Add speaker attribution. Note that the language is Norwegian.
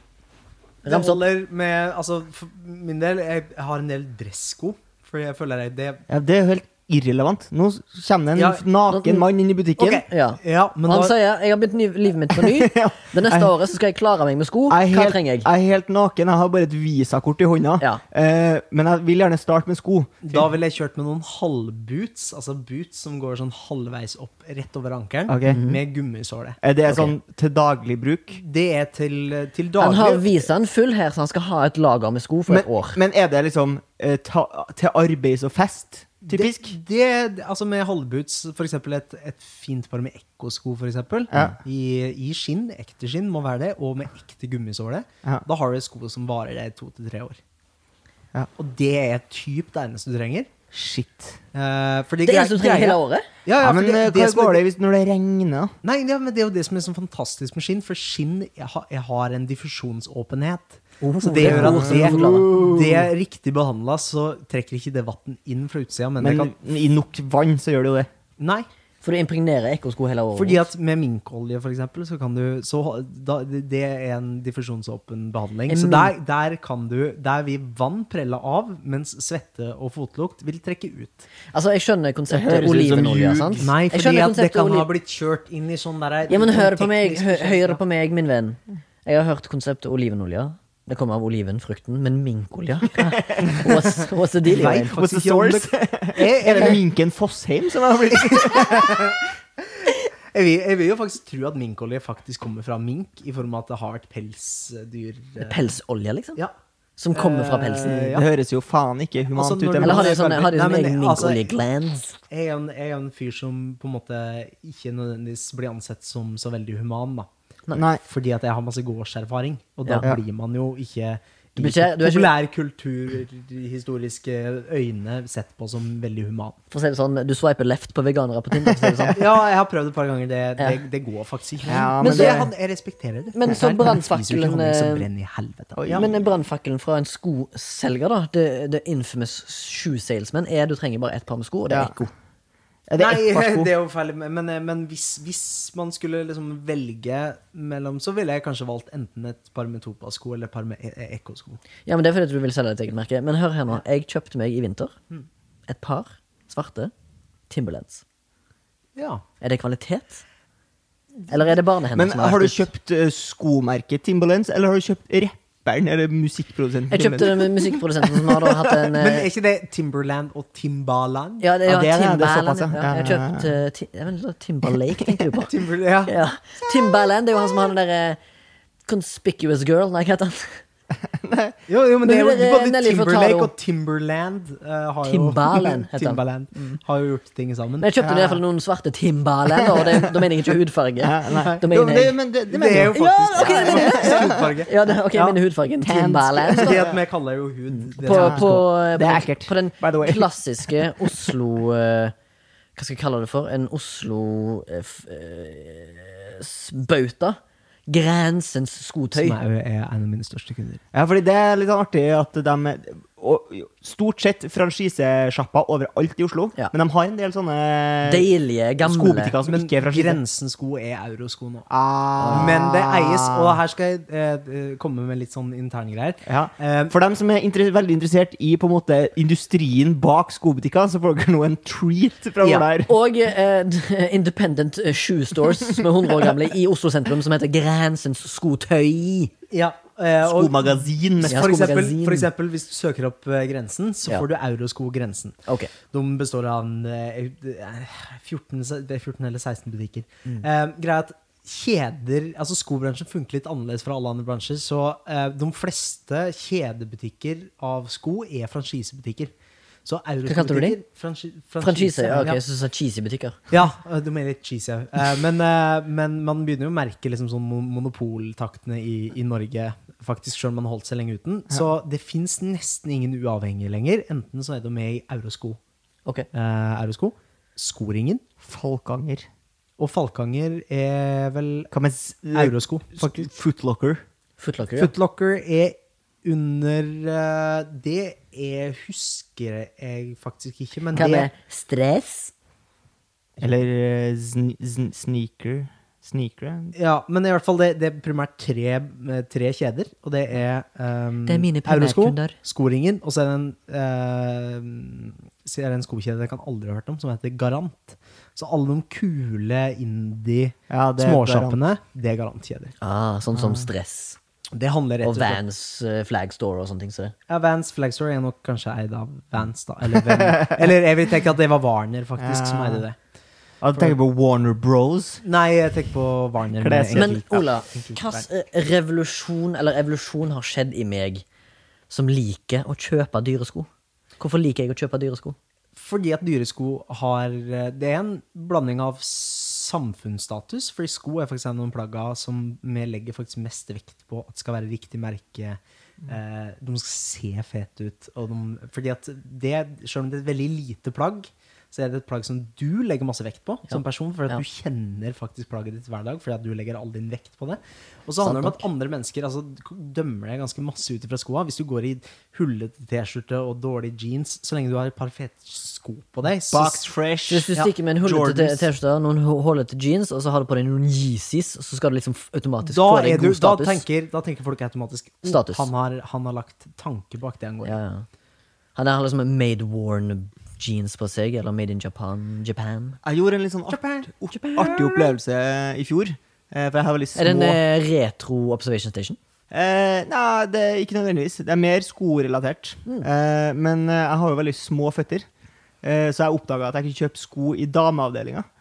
Speaker 1: det
Speaker 2: Rams opp.
Speaker 1: holder med Altså, for min del, jeg har en del dressko. For jeg føler jeg det
Speaker 3: Ja, det er jo helt irrelevant. Nå kommer det en
Speaker 1: Ja.
Speaker 3: naken mann inn i butikken.
Speaker 1: Ok.
Speaker 2: Ja.
Speaker 1: Ja, men
Speaker 2: Han
Speaker 1: da,
Speaker 2: sier jeg har begynt ny- livet mitt på ny. Det neste året så skal jeg klare meg med sko. Hva
Speaker 3: Jeg er, helt,
Speaker 2: trenger jeg?
Speaker 3: jeg er helt naken, jeg har bare et visakort i hånda.
Speaker 2: Ja.
Speaker 3: Eh, men jeg vil gjerne starte med sko.
Speaker 1: da ville jeg kjørt med noen halvboots, altså boots som går sånn halvveis opp, rett over ankelen,
Speaker 3: Ok.
Speaker 2: Mhm.
Speaker 1: med gummisåle.
Speaker 3: Eh, det er sånn til daglig bruk.
Speaker 1: Det er til, til
Speaker 2: Han har
Speaker 1: daglig.
Speaker 2: visaen full her, så han skal ha et lager med sko for
Speaker 3: Men,
Speaker 2: et år.
Speaker 3: men er det liksom eh, ta, til arbeids og fest? Typisk?
Speaker 1: Det, det, altså med halvboots, for eksempel et, et fint par med ekkosko, for eksempel.
Speaker 3: Ja.
Speaker 1: I, I skinn, ekte skinn må være det, og med ekte gummisåle.
Speaker 3: Ja.
Speaker 1: Da har du et sko som varer deg to til tre år.
Speaker 3: Ja.
Speaker 1: Og det er typ det eneste du trenger.
Speaker 3: Shit.
Speaker 1: Eh, fordi
Speaker 2: Det
Speaker 1: grei-
Speaker 2: eneste du trenger hele året.
Speaker 1: Ja, ja,
Speaker 3: Ja,
Speaker 1: for
Speaker 3: men
Speaker 1: det,
Speaker 3: eh,
Speaker 1: det
Speaker 3: hva
Speaker 1: som er-
Speaker 3: går det hvis når det regner? da?
Speaker 1: Nei, ja, men det er jo det som er så fantastisk med skinn, for skinn jeg har, jeg har en diffusjonsåpenhet. så Oh, det
Speaker 2: det er
Speaker 1: gjør
Speaker 2: ord som
Speaker 1: at
Speaker 2: du
Speaker 1: det,
Speaker 2: forklarer.
Speaker 1: det er riktig behandla, så trekker ikke det vann inn fra utsida. Men, det
Speaker 3: Men
Speaker 1: kan,
Speaker 3: i nok vann så gjør det jo det.
Speaker 1: nei,
Speaker 2: For du impregnerer ekkosko hele året.
Speaker 1: fordi at med minkolje, for eksempel, så kan du så, ha- da, Det er en diffusjonsåpen behandling.
Speaker 2: En
Speaker 1: Så
Speaker 2: min-
Speaker 1: der, der kan du Der vil vann prelle av, mens svette og fotlukt vil trekke ut.
Speaker 2: Altså, jeg skjønner konseptet
Speaker 3: høres ut som
Speaker 2: olivenolje,
Speaker 3: ljug.
Speaker 2: sant?
Speaker 1: Nei,
Speaker 2: jeg
Speaker 1: fordi
Speaker 2: skjønner
Speaker 1: at
Speaker 2: konseptet
Speaker 1: det kan ha
Speaker 2: oli-
Speaker 1: blitt kjørt inn i sånn derre
Speaker 2: Ja, men hør på meg,
Speaker 1: teknisk
Speaker 2: hø hør
Speaker 1: prosjekt,
Speaker 2: på meg, min venn. Jeg har hørt konseptet olivenolje. Det kommer av olivenfrukten, men minkolje? Hva- What's, what's the deal?
Speaker 1: Jeg vet
Speaker 2: Joel?
Speaker 3: What's the
Speaker 1: faktisk ikke om
Speaker 3: source? er, er det minken Fossheim som har blitt
Speaker 1: Jeg vil, jeg vil jo faktisk tro at minkolje faktisk kommer fra mink, i form av at det har vært pelsdyr eh,
Speaker 2: Pelsolje, liksom?
Speaker 1: Ja.
Speaker 2: Som kommer fra pelsen?
Speaker 1: Eh,
Speaker 3: Det høres jo faen ikke humant
Speaker 1: Altså, når
Speaker 3: ut.
Speaker 1: du-
Speaker 3: det
Speaker 2: Eller har
Speaker 3: må
Speaker 2: de
Speaker 3: jeg
Speaker 2: sånn,
Speaker 3: svelge.
Speaker 2: har de
Speaker 1: Nei,
Speaker 2: sånn
Speaker 1: men,
Speaker 2: egen
Speaker 1: altså,
Speaker 2: minkoljeglans?
Speaker 1: Jeg er, en, jeg er en fyr som på en måte ikke nødvendigvis blir ansett som så veldig human, da.
Speaker 3: Nei.
Speaker 1: Fordi at jeg har masse gårdserfaring, og da
Speaker 3: Ja.
Speaker 1: blir man jo ikke
Speaker 2: Du blir ikke- du er ikke-
Speaker 1: populærkulturhistoriske øyne sett på som veldig human.
Speaker 2: For å si det sånn, du swiper left på veganere på Tinder. For å si det sånn.
Speaker 1: Ja, jeg har prøvd et par ganger. Det, det, det går faktisk ikke.
Speaker 3: Ja,
Speaker 1: men
Speaker 3: men
Speaker 1: det,
Speaker 3: det-
Speaker 1: han, jeg respekterer det.
Speaker 2: Men så
Speaker 1: Nei, han spiser jo
Speaker 2: brannfakkelen,
Speaker 1: ikke honning, så
Speaker 2: eh,
Speaker 1: brenner i helvete.
Speaker 2: Men brannfakkelen fra en skoselger, da, the, the infamous shoe salesman, er du trenger bare ett par med sko, og det
Speaker 3: Ja.
Speaker 2: er ekko.
Speaker 3: Er det ett par
Speaker 1: Nei,
Speaker 3: sko?
Speaker 1: det er jo feil. Men, eh, men hvis, hvis man skulle liksom velge mellom, så ville jeg kanskje valgt enten et par med topasko eller et par med e- e- ekkosko.
Speaker 2: Ja, men det er fordi at du vil selge ditt eget merke. Men hør her nå. Jeg kjøpte meg i vinter et par svarte Timberlands.
Speaker 1: Ja.
Speaker 2: Er det kvalitet? Eller er det barnehender
Speaker 3: Men
Speaker 2: som
Speaker 3: har du
Speaker 2: vært ut?
Speaker 3: kjøpt eh, skomerket Timberlands, eller har du kjøpt rapperen eller musikkprodusenten?
Speaker 2: Jeg kjøpte det med musikkprodusenten som har da hatt en eh,
Speaker 1: Men er ikke det Timberland og Timbaland?
Speaker 2: Ja, det,
Speaker 3: Ja,
Speaker 2: ja,
Speaker 3: det er det, det er
Speaker 2: Timbaland.
Speaker 3: såpass, ja.
Speaker 2: ja. Jeg
Speaker 3: Ja, ja,
Speaker 2: kjøpte eh, ti, jeg vet ikke, Timberlake, tenkte du på.
Speaker 1: Timber, ja.
Speaker 2: Ja. Timbaland det er jo han som har den derre Conspicuous Girl, nei, hva heter han?
Speaker 1: Jo, jo, men det er jo
Speaker 2: Men dere,
Speaker 1: både
Speaker 2: Nelly
Speaker 1: Timberlake
Speaker 2: Furtado.
Speaker 1: og Timberland eh, har jo
Speaker 2: Timbaland heter han.
Speaker 1: Timbaland har jo gjort ting sammen.
Speaker 2: Men jeg kjøpte i hvert fall noen svarte Timbaland, og det, da mener jeg ikke hudfarge. Da
Speaker 3: Jo, men
Speaker 2: mener
Speaker 3: det,
Speaker 2: jeg
Speaker 3: men det, det
Speaker 1: Det
Speaker 3: mener
Speaker 1: er
Speaker 3: jeg jo.
Speaker 1: jo faktisk
Speaker 2: Ja, ok, det mener
Speaker 1: Hudfarge.
Speaker 2: Ja, det, ok,
Speaker 1: Ja.
Speaker 2: jeg mener hudfargen. Timbaland.
Speaker 1: Fordi at vi kaller jo hud det
Speaker 2: på,
Speaker 1: som-
Speaker 2: på,
Speaker 3: Det er
Speaker 2: på,
Speaker 3: ekkelt,
Speaker 2: på den
Speaker 3: by the way.
Speaker 2: klassiske Oslo eh, Hva skal jeg kalle det for? En Oslo eh, f- eh, s- bauta. Grensens skotøy.
Speaker 1: Som er jo er en av mine største kunder.
Speaker 3: Ja, fordi det er litt sånn artig at de og, Stort sett franchisesjappa overalt i Oslo,
Speaker 2: Ja.
Speaker 3: men de har en del sånne
Speaker 2: Deilige, gamle
Speaker 3: skobutikker som
Speaker 1: Men
Speaker 3: ikke er franchise.
Speaker 1: Altså, grensen sko er eurosko nå.
Speaker 3: Ah.
Speaker 1: Men det eies, og her skal jeg eh, komme med litt sånn interngreier.
Speaker 3: ja.
Speaker 1: Eh,
Speaker 3: For dem som er inter veldig interessert i på en måte industrien bak skobutikker, så får dere nå en treat fra
Speaker 1: Ja.
Speaker 3: vår der.
Speaker 2: Og eh, d- Independent eh, Shoe Stores, som er 100 år gamle, i Oslo sentrum, som heter Grensens skotøy.
Speaker 1: ja, eh, og
Speaker 3: Skomagasin.
Speaker 2: Ja,
Speaker 1: for, eksempel,
Speaker 2: skomagasin.
Speaker 1: for eksempel, hvis du søker opp eh, grensen, så
Speaker 2: Ja.
Speaker 1: får du eurosko grensen.
Speaker 2: Ok.
Speaker 1: De består av en, eh, eh, 14, se- det er 14 eller 16 butikker.
Speaker 2: Mm.
Speaker 1: Eh, greia er at kjeder, altså Skobransjen funker litt annerledes fra alle andre bransjer. Så eh, de fleste kjedebutikker av sko er franchisebutikker. Så eurosko
Speaker 2: kalte du de?
Speaker 1: butikker- franchi-
Speaker 2: Franchise. ja, Ok,
Speaker 1: ja.
Speaker 2: jeg synes det er cheesy butikker.
Speaker 1: Ja, du mener litt cheesy. ja. Eh, Men, eh, men man begynner jo å merke liksom sånn mon- monopoltaktene i, i Norge, faktisk, selv om man har holdt seg lenge uten. Så det fins nesten ingen uavhengige lenger. Enten så er de med i Eurosko,
Speaker 2: Ok.
Speaker 1: eh, Eurosko Skoringen.
Speaker 3: Falkanger.
Speaker 1: Og Falkanger er vel
Speaker 3: Hva med s-
Speaker 1: Eurosko, faktisk.
Speaker 3: Footlocker.
Speaker 2: Footlocker, ja.
Speaker 1: Footlocker er under eh, Det er husker jeg faktisk ikke, men
Speaker 2: Hva
Speaker 1: det
Speaker 2: med stress?
Speaker 3: Eller eh, sn sn sneaker. Sneaker?
Speaker 1: Ja, men i hvert fall det, det er primært tre, eh, tre kjeder, og det er um,
Speaker 2: Det er mine
Speaker 1: Eurosko,
Speaker 2: primærkunder.
Speaker 1: Skoringen, og så er det en eh, så er det en skokjede jeg kan aldri ha hørt om, som heter Garant. Så alle de kule
Speaker 3: Ja, det er
Speaker 1: indie-småsjappene, det er Garantkjeder.
Speaker 2: Ah, sånn som Stress
Speaker 1: Det handler rett
Speaker 2: og
Speaker 1: og slett
Speaker 2: Vans eh, Flag Store og sånne ting. Så.
Speaker 1: Ja, Vans Flagstore er nok kanskje eid av Vans, da. Eller, hvem. eller jeg vil tenke at det var Warner, faktisk, som
Speaker 3: Ja.
Speaker 1: eide det.
Speaker 3: Jeg tenker på Warner Bros.
Speaker 1: Nei, jeg tenker på Warner. med
Speaker 3: Klesvett.
Speaker 1: enkelt-
Speaker 2: Men Ola,
Speaker 1: ja, enkelt-
Speaker 2: hva slags revolusjon eller evolusjon har skjedd i meg som liker å kjøpe dyre sko? Hvorfor liker jeg å kjøpe dyre sko?
Speaker 1: Fordi at dyresko har eh, Det er en blanding av samfunnsstatus, fordi sko er faktisk en av de plagga som vi legger faktisk mest vekt på at skal være riktig merke.
Speaker 2: Mm.
Speaker 1: Eh, de skal se fete ut. Og de, fordi at det, selv om det er et veldig lite plagg, så er det et plagg som du legger masse vekt på som person, fordi at
Speaker 2: Ja.
Speaker 1: du kjenner faktisk plagget ditt hver dag, fordi at du legger all din vekt på det. Og så handler det om at andre mennesker altså, dømmer deg ganske masse ut ifra skoa. Hvis du går i hullete T-skjorte og dårlige jeans, så lenge du har et par fete sko på deg, så
Speaker 3: Boxed Fresh.
Speaker 2: Hvis du
Speaker 1: Ja,
Speaker 2: stikker med en hullete
Speaker 3: Jordans.
Speaker 2: T-skjorte, noen hu- hullete jeans, og så har du på deg noen Yeezys, så skal du liksom f- automatisk
Speaker 1: da,
Speaker 2: få
Speaker 1: er
Speaker 2: deg
Speaker 1: du,
Speaker 2: god
Speaker 1: da,
Speaker 2: status.
Speaker 1: tenker, da tenker folk automatisk «Å,
Speaker 2: Status.
Speaker 1: Han, har, han har lagt tanke bak det han går i.
Speaker 2: Ja, ja. Han der har liksom en made worn jeans på seg, eller made in Japan. Japan.
Speaker 3: Jeg gjorde en litt sånn art, opp- artig opplevelse i fjor. eh, For jeg har veldig små
Speaker 2: Er det en eh, retro observation station?
Speaker 3: Eh, nei, det er ikke nødvendigvis. Det er mer skorelatert.
Speaker 2: Mm.
Speaker 3: Eh, men eh, jeg har jo veldig små føtter, eh, så jeg oppdaga at jeg kunne kjøpe sko i dameavdelinga.